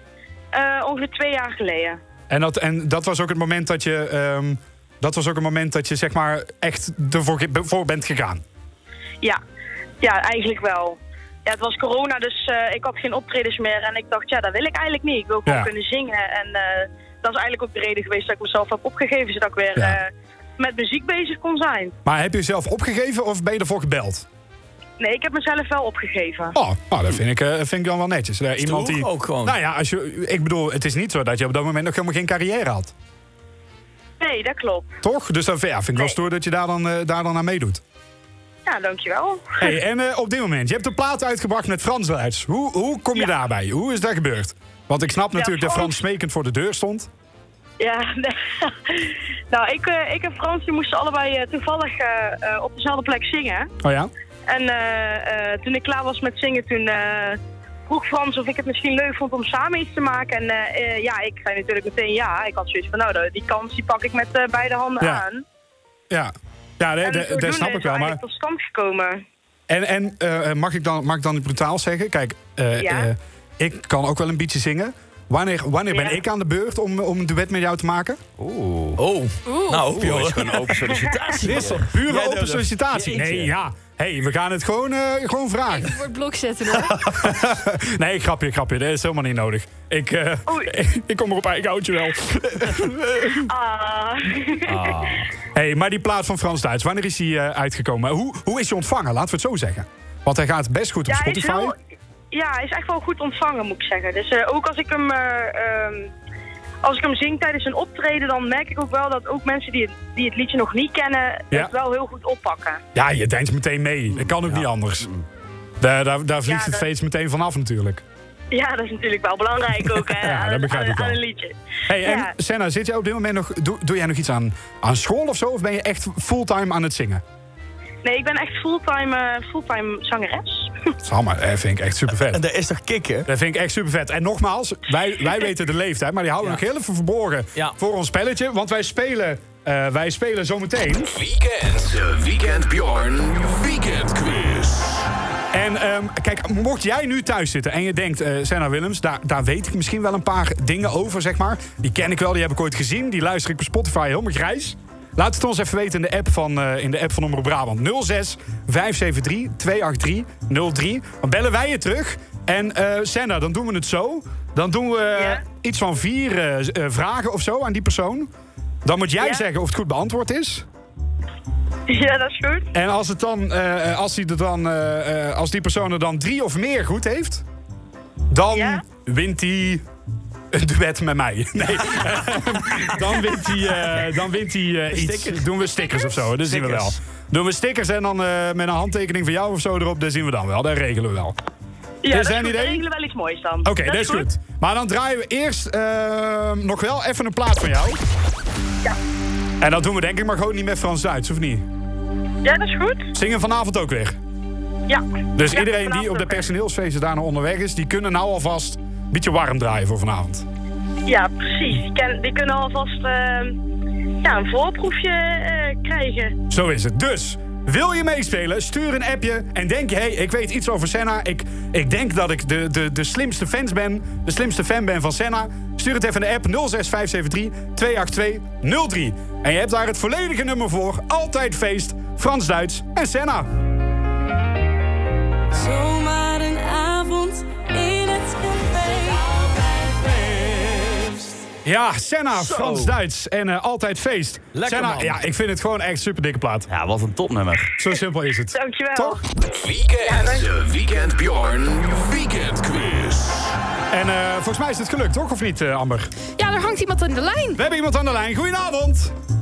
Eh, ongeveer twee jaar geleden. En dat, en dat was ook het moment dat je... ehm, dat was ook het moment dat je zeg maar echt ervoor ge- voor bent gegaan. Ja, ja eigenlijk wel. Ja, het was corona, dus eh, ik had geen optredens meer. En ik dacht, ja, dat wil ik eigenlijk niet. Ik wil gewoon Ja. kunnen zingen. En eh, dat is eigenlijk ook de reden geweest dat ik mezelf heb opgegeven. Zodat ik weer Ja. eh, met muziek bezig kon zijn. Maar heb je jezelf opgegeven of ben je ervoor gebeld? Nee, ik heb mezelf wel opgegeven. Oh, nou, dat vind ik, eh, vind ik dan wel netjes. Eh, iemand toch die, ook gewoon? Nou ja, als je, ik bedoel, het is niet zo dat je op dat moment nog helemaal geen carrière had. Nee, dat klopt. Toch? Dus dat ja, vind ik wel stoer dat je daar dan, eh, daar dan aan meedoet. Ja, dankjewel. Hey, en eh, op dit moment, je hebt een plaat uitgebracht met Frans Duits. Hoe, hoe kom je daarbij? Hoe is dat gebeurd? Want ik snap natuurlijk dat Frans smekend voor de deur stond. Ja, nou, ik, eh, ik en Frans die moesten allebei eh, toevallig eh, eh, op dezelfde plek zingen. Oh ja? En eh, eh, toen ik klaar was met zingen, toen eh, vroeg Frans of ik het misschien leuk vond om samen iets te maken. En eh, eh, ja, ik zei natuurlijk meteen ja. Ik had zoiets van, nou, die kans die pak ik met eh, beide handen Ja. aan. Ja, ja nee, En dat- zodoende dat snap is ik wel. het Maar, eigenlijk tot stand gekomen. en en eh, eh, mag, ik dan, mag ik dan brutaal zeggen? Kijk, eh, Ja. eh, ik kan ook wel een beetje zingen. Wanneer, wanneer ben Ja. ik aan de beurt om, om een duet met jou te maken? Oeh. Oh. Nou, joh. joh. Een open sollicitatie. Dit is toch pure Jij open durft. sollicitatie? Jeetje. Nee, ja. hey, we gaan het gewoon, eh, gewoon vragen. Voor het blok zetten hoor. nee, grapje, grapje. Dat is helemaal niet nodig. Ik, eh, ik kom er op eigen houtje wel. Ah. hey, maar die plaat van Frans Duits, wanneer is die eh, uitgekomen? Hoe, hoe is die ontvangen? Laten we het zo zeggen. Want hij gaat best goed op Ja, hij is Spotify. wel- ja, hij is echt wel goed ontvangen, moet ik zeggen. Dus eh, ook als ik hem... eh, ehm, als ik hem zing tijdens een optreden, dan merk ik ook wel dat ook mensen die het, die het liedje nog niet kennen, Ja. het wel heel goed oppakken. Ja, je denkt meteen mee. Dat kan ook niet anders. Daar, daar, daar vliegt Ja, het dat- feest meteen vanaf natuurlijk. Ja, dat is natuurlijk wel belangrijk ook, hè, Ja, dat aan, een- begrijp aan, ik wel. aan een liedje. Hey, en Ja. Senna, zit jij op dit moment nog, doe, doe jij nog iets aan, aan school of zo? Of ben je echt fulltime aan het zingen? Nee, ik ben echt fulltime, eh, fulltime zangeres. Samma, dat vind ik echt super vet. En dat is toch kicken? Dat vind ik echt super vet. En nogmaals, wij, wij weten de leeftijd, maar die houden we nog heel even verborgen voor ons spelletje. Want wij spelen, eh wij spelen zometeen. Weekend. De Weekend Bjorn Weekend Quiz. En ehm, kijk, mocht jij nu thuis zitten en je denkt, eh Senna Willems, daar, daar weet ik misschien wel een paar dingen over, zeg maar. Die ken ik wel, die heb ik ooit gezien. Die luister ik op Spotify helemaal grijs. Laat het ons even weten in de app van, eh in de app van Omroep Brabant. 06 573 283 03. Dan bellen wij je terug. En eh Senna, dan doen we het zo. Dan doen we eh, iets van vier eh, z- eh, vragen of zo aan die persoon. Dan moet jij Ja. zeggen of het goed beantwoord is. Ja, dat is goed. En als, het dan, eh, eh, als, die er dan, eh, eh, als die persoon er dan drie of meer goed heeft, dan wint hij een duet met mij. Nee, dan wint hij, eh, dan wint hij eh, iets. Doen we stickers of zo, dat zien we wel. Stickers. Doen we stickers en dan eh, met een handtekening van jou of zo erop, dat zien we dan wel. Dat regelen we wel. Ja, is dat dat een goed. We idee? regelen wel iets moois dan. Oké, dat is goed. Maar dan draaien we eerst eh, nog wel even een plaat van jou. Ja. En dat doen we denk ik maar gewoon niet met Frans Duits, of niet? Ja, dat is goed. Zingen vanavond ook weer. Ja. Dus Ja, iedereen die vanavond op de ook weer. personeelsfeesten daar nog onderweg is, die kunnen nou alvast een beetje warm draaien voor vanavond. Ja, precies. Die, ken- die kunnen alvast eh, ja, een voorproefje eh, krijgen. Zo is het. Dus, wil je meespelen? Stuur een appje en denk je, hé, hey, ik weet iets over Senna. Ik, ik denk dat ik de, de, de slimste fans ben, de slimste fan ben van Senna. Stuur het even in de app 06573-28203. En je hebt daar het volledige nummer voor. Altijd feest, Frans Duits en Senna. Zomaar een avond in het café. Ja, Senna, Zo. Frans Duits en eh, altijd feest. Lekker, Senna, man. ja, ik vind het gewoon echt super dikke plaat. Ja, wat een topnummer. Zo simpel is het. Dankjewel. Toch? Weekend. De Weekend Bjorn Weekend Quiz. En eh, volgens mij is het gelukt, toch? Of niet, eh, Amber? Ja, er hangt iemand aan de lijn. We hebben iemand aan de lijn. Goedenavond.